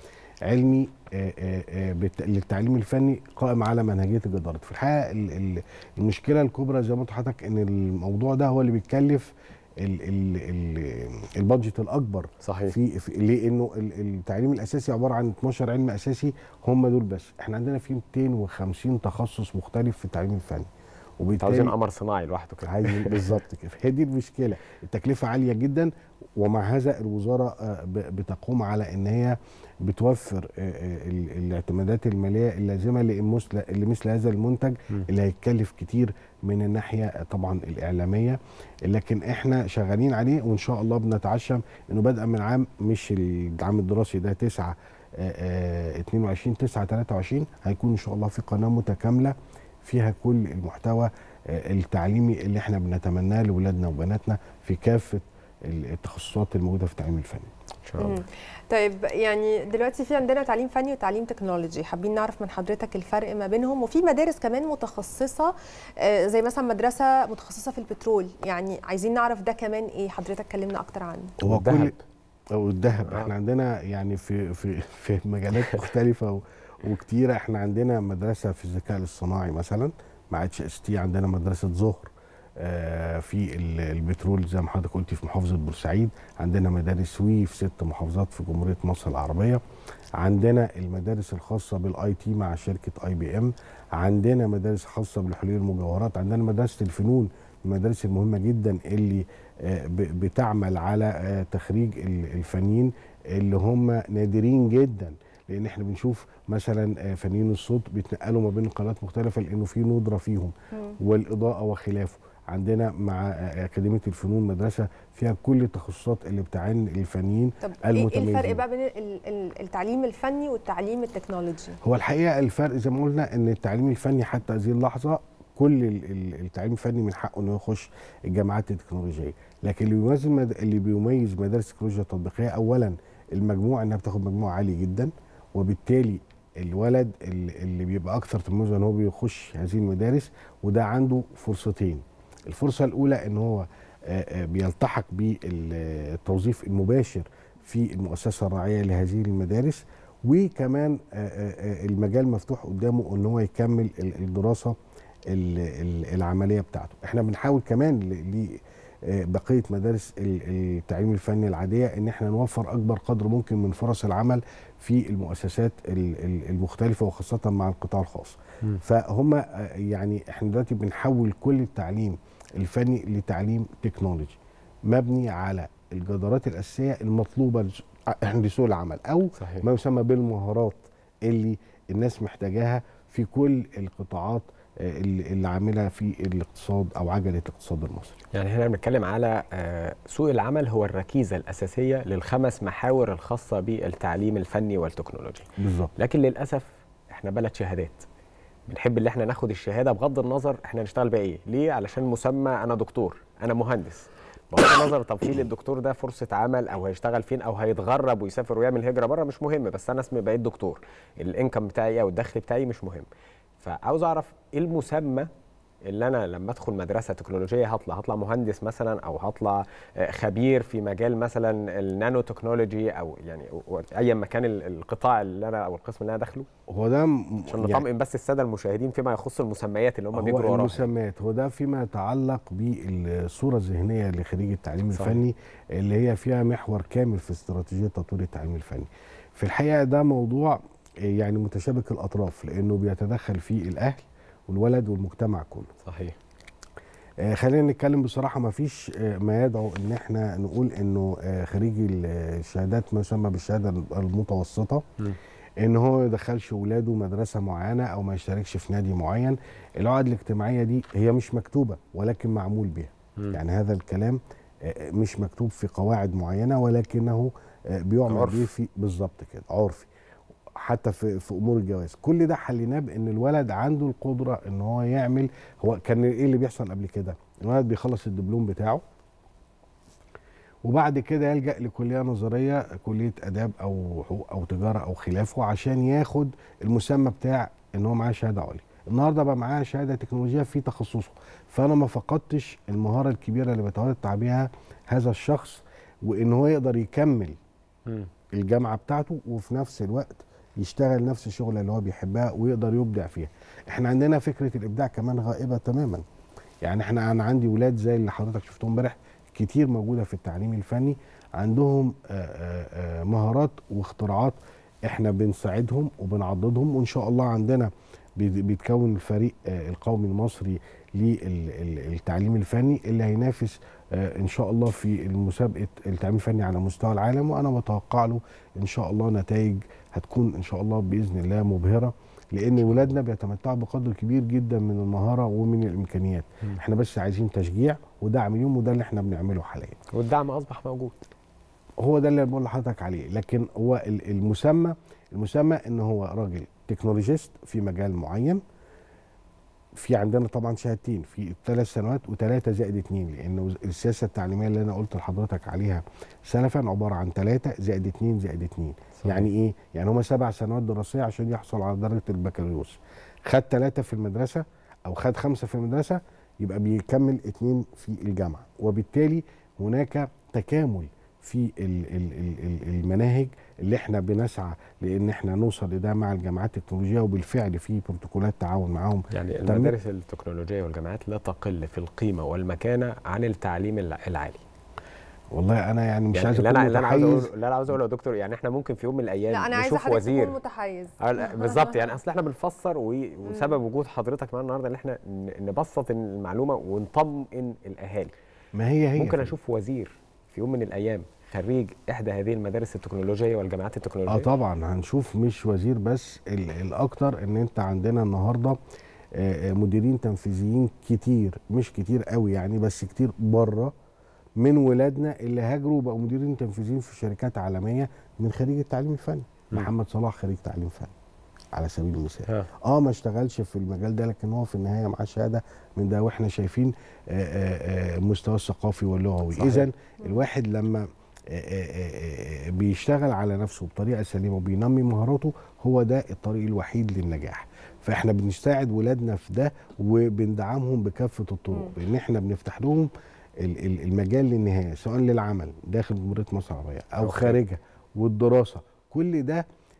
علمي آه، آه، آه، للتعليم الفني قائم على منهجية الجدارة. في الحقيقة ال- ال- المشكلة الكبرى زي ما قلت لحضرتك إن الموضوع ده هو اللي بيتكلف ال- ال- ال- البادجت الأكبر صحيح. في, في لأنه ال- التعليم الأساسي عبارة عن 12 علم أساسي هم دول بس. إحنا عندنا في 250 تخصص مختلف في التعليم الفني. أنتوا عاوزين قمر صناعي لوحده كده. عايزين بالظبط كده. هي دي المشكلة. التكلفة عالية جدا ومع هذا الوزارة آه، بتقوم على إن هي بتوفر آه، آه، ال- الاعتمادات المالية اللازمة لمثل هذا المنتج. اللي هيتكلف كتير من الناحية طبعا الإعلامية. لكن إحنا شغالين عليه وإن شاء الله بنتعشم. إنه بدءا من عام مش العام الدراسي ده 9 آه، آه، 22 9 23 هيكون إن شاء الله في قناة متكاملة فيها كل المحتوى آه، التعليمي اللي إحنا بنتمناه لاولادنا وبناتنا في كافة التخصصات الموجودة في التعليم الفني إن شاء الله. طيب يعني دلوقتي في عندنا تعليم فني وتعليم تكنولوجي حابين نعرف من حضرتك الفرق ما بينهم وفي مدارس كمان متخصصة آه، زي مثلا مدرسة متخصصة في البترول يعني عايزين نعرف ده كمان إيه حضرتك كلمنا أكتر عنه هو والذهب. كل أو الذهب آه. إحنا عندنا يعني في في في مجالات مختلفة وكتيره إحنا عندنا مدرسة في الذكاء الاصطناعي مثلا مع اتش اس تي عندنا مدرسة ظهر. آه، في ال- البترول زي ما حضرتك قلتي في محافظة بورسعيد عندنا مدارس وي في ست محافظات في جمهورية مصر العربية. عندنا المدارس الخاصة بالاي تي مع شركة آي بي إم. عندنا مدارس خاصة بحلول المجوهرات. عندنا مدرسه الفنون المدارس المهمة جدا اللي آه، بتعمل على آه، تخريج ال- الفنيين اللي هم نادرين جدا. لأن إحنا بنشوف مثلا آه، فنيين الصوت بيتنقلوا ما بين قنوات مختلفة لأنه في ندره فيهم والإضاءة وخلافه عندنا مع آه، أكاديمية الفنون مدرسه فيها كل التخصصات اللي بتعين الفنيين طب إيه إيه الفرق. بقى بين ال- ال- التعليم الفني والتعليم التكنولوجي هو الحقيقة الفرق زي ما قلنا إن التعليم الفني حتى هذه اللحظة كل ال- ال- التعليم الفني من حقه انه يخش الجامعات التكنولوجية لكن اللي بيميز. اللي بيميز مدارس التكنولوجيا التطبيقية اولا المجموع إنها بتاخد مجموع عالي جدا وبالتالي الولد اللي بيبقى أكثر تميزا إن هو بيخش هذه المدارس وده عنده فرصتين. الفرصة الأولى إن هو بيلتحق بالتوظيف المباشر في المؤسسة الراعية لهذه المدارس وكمان المجال مفتوح قدامه إن هو يكمل ال- الدراسة ال- ال- العملية بتاعته. إحنا بنحاول كمان لبقيه مدارس ال- التعليم الفني العادية إن إحنا نوفر أكبر قدر ممكن من فرص العمل في المؤسسات ال- ال- المختلفة وخاصة مع القطاع الخاص. فهم آه، يعني إحنا دلوقتي بنحول كل التعليم الفني لتعليم تكنولوجي مبني على الجدارات الأساسية المطلوبة إحنا لسوق العمل أو صحيح ما يسمى بالمهارات اللي الناس محتاجاها في كل القطاعات آه، اللي اللي عامله في الاقتصاد أو عجلة الاقتصاد المصري. يعني هنا بنتكلم على آه، سوق العمل هو الركيزة الأساسية للخمس محاور الخاصة بالتعليم الفني والتكنولوجي. بالظبط. لكن للأسف إحنا بلد شهادات. بنحب ان إحنا ناخد الشهادة بغض النظر إحنا نشتغل بيها إيه ليه؟ علشان مسمى أنا دكتور أنا مهندس. بغض النظر طب في للدكتور ده فرصة عمل أو هيشتغل فين أو هيتغرب ويسافر ويعمل هجرة بره مش مهم بس أنا اسمي بقيت دكتور. الانكم بتاعي أو الدخل بتاعي مش مهم. فعاوز أعرف إيه المسمى اللي أنا لما أدخل مدرسة تكنولوجية هطلع؟ هطلع مهندس مثلا أو هطلع آه، خبير في مجال مثلا النانو تكنولوجي أو يعني ايا ما كان ال- القطاع اللي أنا أو القسم اللي أنا داخله؟ هو ده م- عشان نطمئن بس السادة المشاهدين فيما يخص المسميات اللي هم بيجروا وراها المسميات هو ده فيما يتعلق بالصورة الذهنية لخريج التعليم صحيح. الفني اللي هي فيها محور كامل في استراتيجية تطوير التعليم الفني. في الحقيقة ده موضوع يعني متشابك الأطراف لأنه بيتدخل فيه الأهل والولد والمجتمع كله صحيح آه، خلينا نتكلم بصراحة ما فيش آه، ما يدعو إن إحنا نقول إنه آه، خريج ال- الشهادات ما يسمى بالشهادة المتوسطة مم. إن هو ما يدخلش ولاده مدرسة معينة أو ما يشتركش في نادي معين العقد الاجتماعية دي هي مش مكتوبة ولكن معمول بها مم. يعني هذا الكلام آه، مش مكتوب في قواعد معينة ولكنه آه، بيعمل. بيه في بالظبط كده عرفي حتى في في أمور الجواز. كل ده حليناه بإن الولد عنده القدرة إن هو يعمل هو كان إيه اللي بيحصل قبل كده؟ الولد بيخلص الدبلوم بتاعه وبعد كده يلجأ لكلية نظرية كلية آداب أو حقوق أو تجارة أو خلافه عشان ياخد المسمى بتاع إن هو معاه شهادة عليا. النهارده بقى معاه شهادة تكنولوجية في تخصصه. فأنا ما فقدتش المهارة الكبيرة اللي بيتمتع بيها هذا الشخص وإن هو يقدر يكمل. الجامعة بتاعته وفي نفس الوقت يشتغل نفس الشغله اللي هو بيحبها ويقدر يبدع فيها. إحنا عندنا فكرة الإبداع كمان غائبة تماما. يعني إحنا أنا عندي ولاد زي اللي حضرتك شفتهم امبارح كتير موجودة في التعليم الفني. عندهم آه، آه، آه، مهارات واختراعات إحنا بنساعدهم وبنعضدهم. وإن شاء الله عندنا بيت- بيتكون الفريق القومي المصري للتعليم الفني اللي هينافس إن شاء الله في مسابقة التعليم الفني على مستوى العالم. وأنا بتوقع له إن شاء الله نتائج هتكون إن شاء الله بإذن الله مبهرة لأن ولادنا بيتمتعوا بقدر كبير جدا من المهارة ومن الإمكانيات. مم. إحنا بس عايزين تشجيع ودعم ليهم وده اللي إحنا بنعمله حاليا. والدعم أصبح موجود. هو ده اللي بقول لحضرتك عليه لكن هو ال- المسمى المسمى إن هو راجل تكنولوجيست في مجال معين في عندنا طبعا شهادتين في ثلاث سنوات وثلاثة زائد اثنين لأن السياسة التعليمية اللي أنا قلت لحضرتك عليها سلفا عبارة عن ثلاثة زائد اثنين زائد اثنين يعني إيه؟ يعني هم سبع سنوات دراسية عشان يحصل على درجة البكالوريوس. خد ثلاثة في المدرسة أو خد خمسة في المدرسة يبقى بيكمل اثنين في الجامعة. وبالتالي هناك تكامل في ال- ال- ال- ال- المناهج اللي إحنا بنسعى لأن إحنا نوصل لده مع الجامعات التكنولوجية وبالفعل في بروتوكولات تعاون معاهم. يعني. المدارس التكنولوجية والجامعات لا تقل في القيمة والمكانة عن التعليم الع- العالي. والله أنا يعني مش يعني عايز أكون عاوز متحيز. اللي أنا عاوز اقوله يا دكتور يعني إحنا ممكن في يوم من الأيام لا أنا عايزه نشوف وزير. تكون متحيز. آه، لا، بالظبط. يعني أصل إحنا بنفسر وسبب وجود حضرتك معانا النهارده إن إحنا نبسط المعلومة ونطمئن الأهالي. ما هي هي ممكن أشوف وزير. في يوم من الأيام خريج إحدى هذه المدارس التكنولوجية والجامعات التكنولوجية؟ آه طبعا هنشوف مش وزير بس ال- الأكتر إن أنت عندنا النهارده آه، آه، مديرين تنفيذيين كتير مش كتير قوي يعني بس كتير بره من ولادنا اللي هاجروا وبقوا مديرين تنفيذيين في شركات عالمية من خريج التعليم الفني. محمد صلاح خريج تعليم فني. على سبيل المثال ها. آه ما اشتغلش في المجال ده لكن هو في النهاية معاه شهادة من ده وإحنا شايفين آه، آه، آه، المستوى الثقافي واللغوي. اذا الواحد لما بيشتغل على نفسه بطريقة سليمة وبينمي مهاراته هو ده الطريق الوحيد للنجاح فإحنا بنساعد ولادنا في ده وبندعمهم بكافة الطرق بان إحنا بنفتح لهم ال- ال- المجال للنهاية سواء للعمل داخل جمهوريه مصر العربيه أو. خارجها والدراسة كل ده